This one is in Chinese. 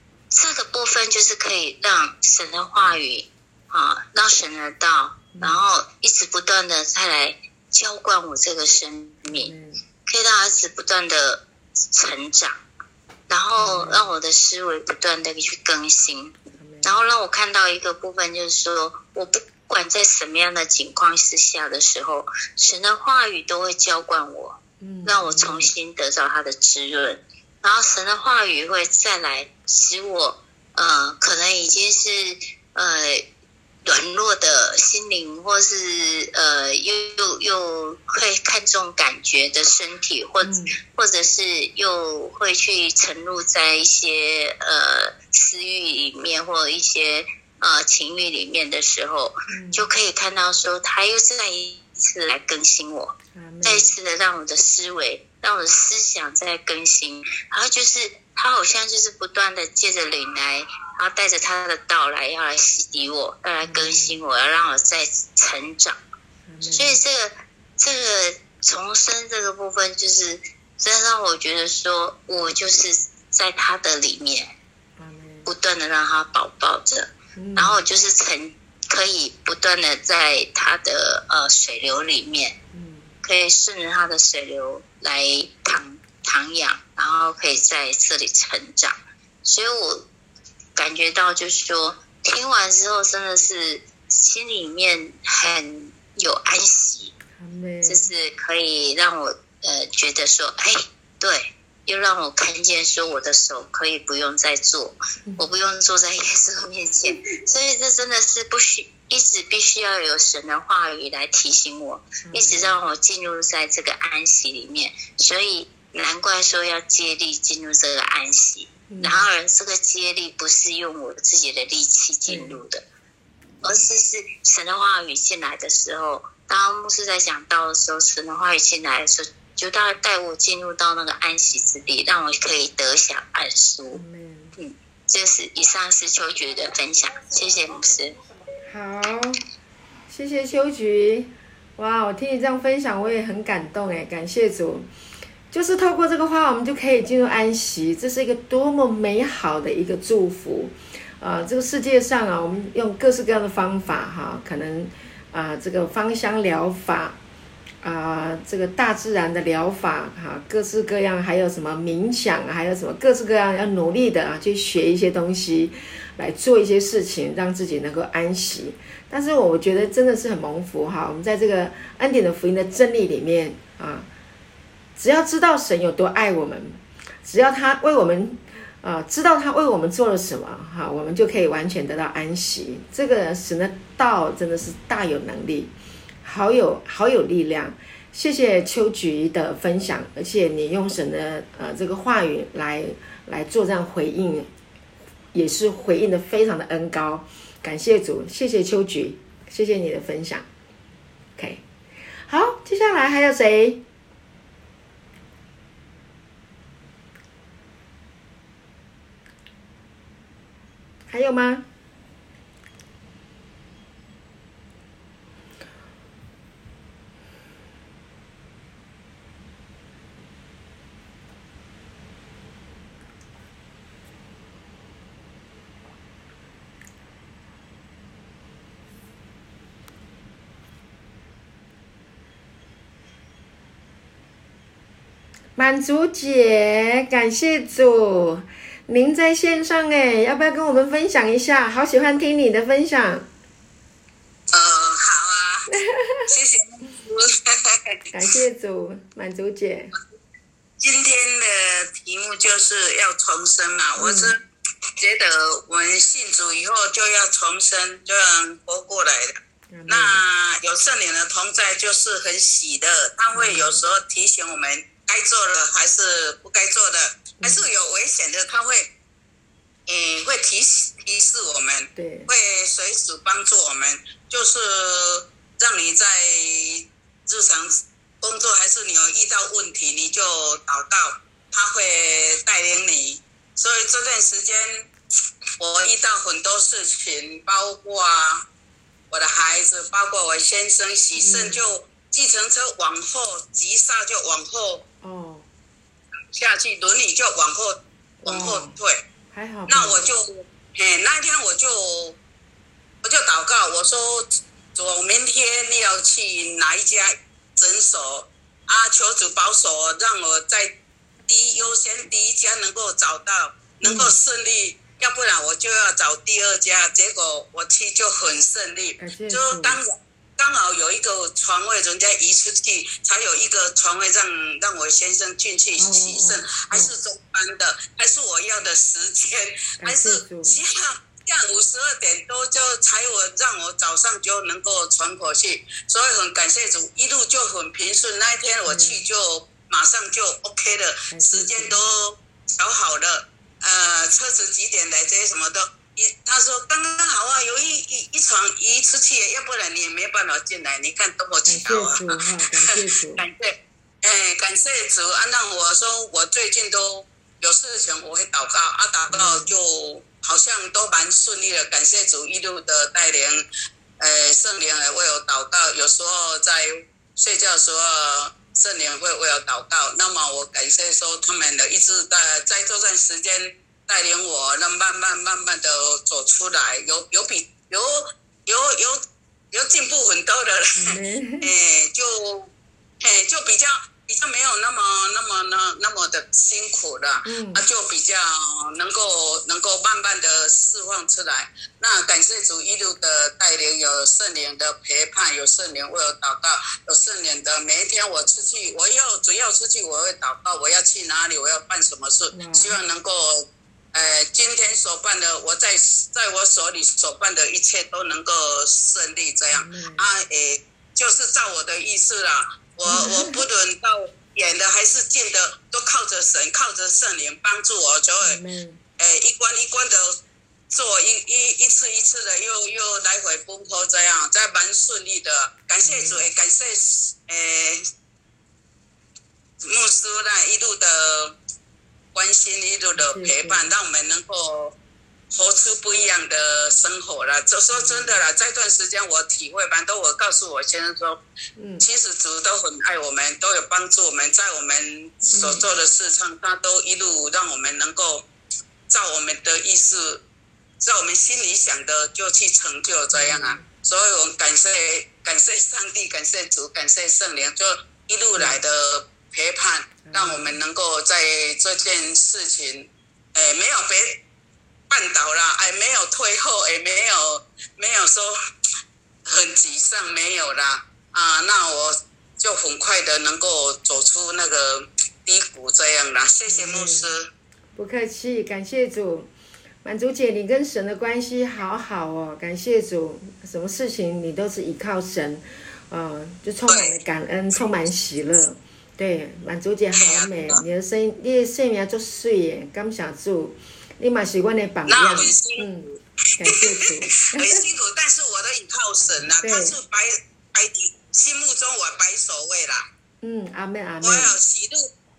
这个部分，就是可以让神的话语啊，让神的道，然后一直不断的再来浇灌我这个生命，可以让儿子不断的成长，然后让我的思维不断的去更新。然后让我看到一个部分，就是说，我不管在什么样的情况之下的时候，神的话语都会浇灌我，让我重新得到他的滋润。然后神的话语会再来使我，呃，可能已经是呃。软弱的心灵，或是呃，又又又会看重感觉的身体，或或者是又会去沉入在一些呃私欲里面，或一些呃情欲里面的时候，就可以看到说，他又再一次来更新我，再一次的让我的思维，让我的思想在更新，然后就是他好像就是不断的借着灵来。然后带着他的道来，要来洗涤我，要来更新我，要让我再成长。所以这个这个重生这个部分，就是真的让我觉得说，我就是在他的里面，不断的让他保抱着，然后就是成可以不断的在他的呃水流里面，可以顺着他的水流来躺躺养，然后可以在这里成长。所以我。感觉到就是说，听完之后真的是心里面很有安息，就是可以让我呃觉得说，哎，对，又让我看见说我的手可以不用再做，我不用坐在耶稣面前，所以这真的是不需一直必须要有神的话语来提醒我，一直让我进入在这个安息里面，所以难怪说要接力进入这个安息。然而，这个接力不是用我自己的力气进入的，而是是神的话语进来的时候，当牧师在讲到的时候，神的话语进来的时候，就带带我进入到那个安息之地，让我可以得享安舒。嗯，这是以上是秋菊的分享，谢谢牧师。好，谢谢秋菊。哇，我听你这样分享，我也很感动哎，感谢主。就是透过这个话，我们就可以进入安息，这是一个多么美好的一个祝福啊！这个世界上啊，我们用各式各样的方法哈，可能啊，这个芳香疗法啊，这个大自然的疗法哈，各式各样，还有什么冥想，还有什么各式各样要努力的啊，去学一些东西，来做一些事情，让自己能够安息。但是我觉得真的是很蒙福哈，我们在这个恩典的福音的真理里面啊，只要知道神有多爱我们，只要他为我们啊，知道他为我们做了什么哈，我们就可以完全得到安息。这个神的道真的是大有能力。好有好有力量，谢谢秋菊的分享，而且你用神的呃这个话语来来做这样回应，也是回应的非常的恩高，感谢主，谢谢秋菊，谢谢你的分享。OK，好，接下来还有谁？还有吗？满足姐，感谢主，您在线上哎，要不要跟我们分享一下？好喜欢听你的分享。呃，好啊，谢谢。感谢主，满足姐。今天的题目就是要重生嘛，我是觉得我们信主以后就要重生，就要活过来的。那有圣灵的同在就是很喜乐，他会有时候提醒我们。该做的还是不该做的，还是有危险的，他会，嗯，会提示提示我们，对，会随时帮助我们，就是让你在日常工作还是你有遇到问题，你就祷告，他会带领你。所以这段时间我遇到很多事情，包括我的孩子，包括我先生喜胜就。计程车往后急刹就往后哦下去，轮椅就往后往后退，还好。那我就嘿那一天我就我就祷告，我说我明天要去哪一家诊所啊？求主保守，让我在第一优先第一家能够找到，能够顺利，要不然我就要找第二家。结果我去就很顺利，就当然。刚好有一个床位，人家移出去，才有一个床位让让我先生进去洗肾，还是中班的，还是我要的时间，还是下下午十二点多就才我让我早上就能够喘口气，所以很感谢主，一路就很平顺。那一天我去就马上就 OK 了，时间都调好了，呃，车子几点来这些什么都。他说刚刚好啊，有一一一床一出去，要不然你也没办法进来。你看多么巧啊！感谢主，感谢，哎，感谢主啊！那我说我最近都有事情，我会祷告啊，祷告就好像都蛮顺利的。感谢主一路的带领，呃，圣灵也为我祷告。有时候在睡觉的时候，圣灵会为我祷告。那么我感谢说他们的一直在在这段时间。带领我，那慢慢慢慢的走出来，有有比有有有有进步很多的了，哎，就哎就比较比较没有那么那么那那么的辛苦了，那就比较能够能够慢慢的释放出来。那感谢主一路的带领，有圣灵的陪伴，有圣灵为我祷告，有圣灵的每一天我出去，我要只要出去我会祷告，我要去哪里，我要办什么事，希望能够。呃，今天所办的，我在在我手里所办的一切都能够顺利，这样啊，诶，就是照我的意思啦。我 我不论到远的还是近的，都靠着神，靠着圣灵帮助我，就会，诶，一关一关的做，一一一次一次的又又来回奔波，这样，在蛮顺利的。感谢主，也感谢诶牧师那一路的。关心一路的陪伴，让我们能够活出不一样的生活了。就说真的了，这段时间我体会蛮多。我告诉我先生说，嗯，其实主都很爱我们，都有帮助我们，在我们所做的事上，他都一路让我们能够照我们的意思，照我们心里想的就去成就这样啊。所以我感谢。感谢上帝，感谢主，感谢圣灵，就一路来的陪伴，让我们能够在这件事情，哎，没有被绊倒啦，哎，没有退后，也没有没有说很沮丧，没有啦，啊，那我就很快的能够走出那个低谷，这样啦。谢谢牧师。不客气，感谢主。满足姐，你跟神的关系好好哦，感谢主，什么事情你都是依靠神，呃，就充满了感恩，充满喜乐。对，满足姐好美，你的声音，你的声音做水耶，感谢主，你嘛是我的榜样，嗯，感谢主。很辛苦，但是我的依靠神呐，他是白白底，心目中我白首位啦。嗯，阿妹阿妹。我有喜怒，